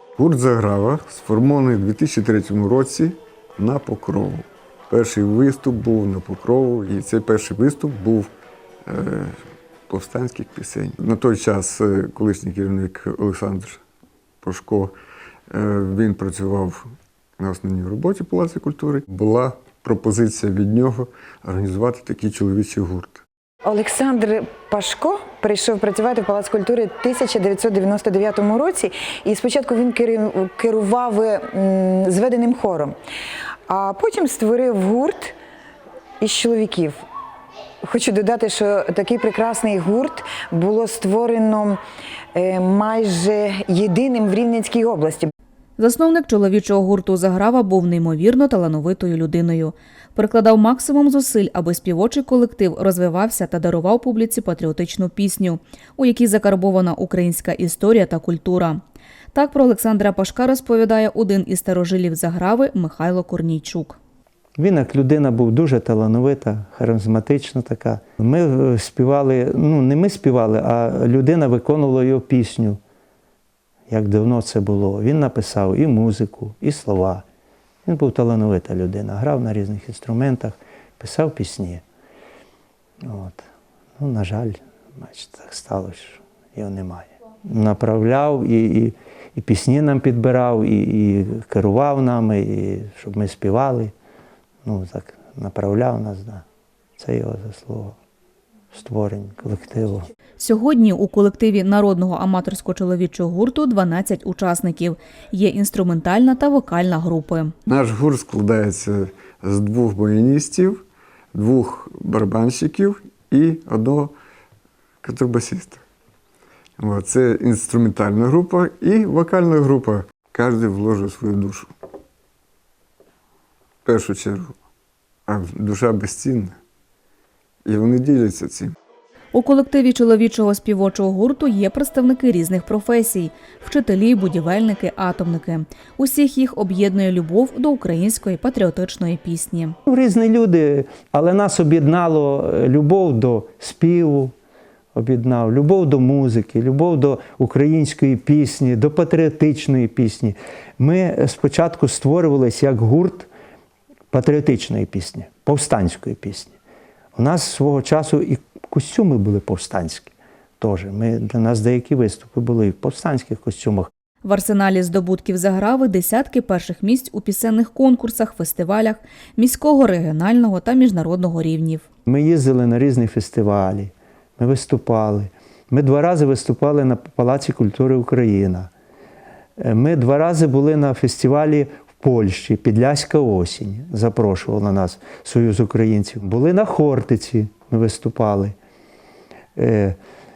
Гурт Заграва сформований у 2003 році на Покрову. Перший виступ був на Покрову, і цей перший виступ був е, повстанських пісень. На той час е, колишній керівник Олександр Пашко е, він працював на основній роботі Палацу культури. Була пропозиція від нього організувати такий чоловічий гурт. Олександр Пашко прийшов працювати в Палац культури в 1999 році, і спочатку він керував зведеним хором, а потім створив гурт із чоловіків. Хочу додати, що такий прекрасний гурт було створено е, майже єдиним в Рівненській області. Засновник чоловічого гурту Заграва був неймовірно талановитою людиною. Прикладав максимум зусиль, аби співочий колектив розвивався та дарував публіці патріотичну пісню, у якій закарбована українська історія та культура. Так про Олександра Пашка розповідає один із старожилів Заграви Михайло Корнійчук. Він як людина був дуже талановита, харизматична така. Ми е, співали, ну не ми співали, а людина виконувала його пісню. Як давно це було. Він написав і музику, і слова. Він був талановита людина, грав на різних інструментах, писав пісні. От. Ну, на жаль, так сталося, що його немає. Направляв і, і, і пісні нам підбирав, і, і керував нами, і щоб ми співали. Ну, так направляв нас, да. це його заслуга створення колективу. Сьогодні у колективі народного аматорського чоловічого гурту 12 учасників. Є інструментальна та вокальна групи. Наш гурт складається з двох баяністів, двох барабанщиків і одного контрабасиста. Це інструментальна група і вокальна група. Кожен вложив свою душу. В першу чергу. А душа безцінна. І вони діляться цим. У колективі чоловічого співочого гурту є представники різних професій: вчителі, будівельники, атомники. Усіх їх об'єднує любов до української патріотичної пісні. Різні люди, але нас об'єднало е, любов до співу, об'єднав, любов до музики, любов до української пісні, до патріотичної пісні. Ми спочатку створювалися як гурт патріотичної пісні, повстанської пісні. У нас свого часу і костюми були повстанські. Теж. Ми, для нас деякі виступи були в повстанських костюмах. В арсеналі здобутків заграви десятки перших місць у пісенних конкурсах, фестивалях міського, регіонального та міжнародного рівнів. Ми їздили на різні фестивалі, ми виступали. Ми два рази виступали на Палаці культури Україна. Е, Ми два рази були на фестивалі в Польщі, Підляська осінь, запрошував на нас Союз українців. Були на Хортиці, ми виступали. Е,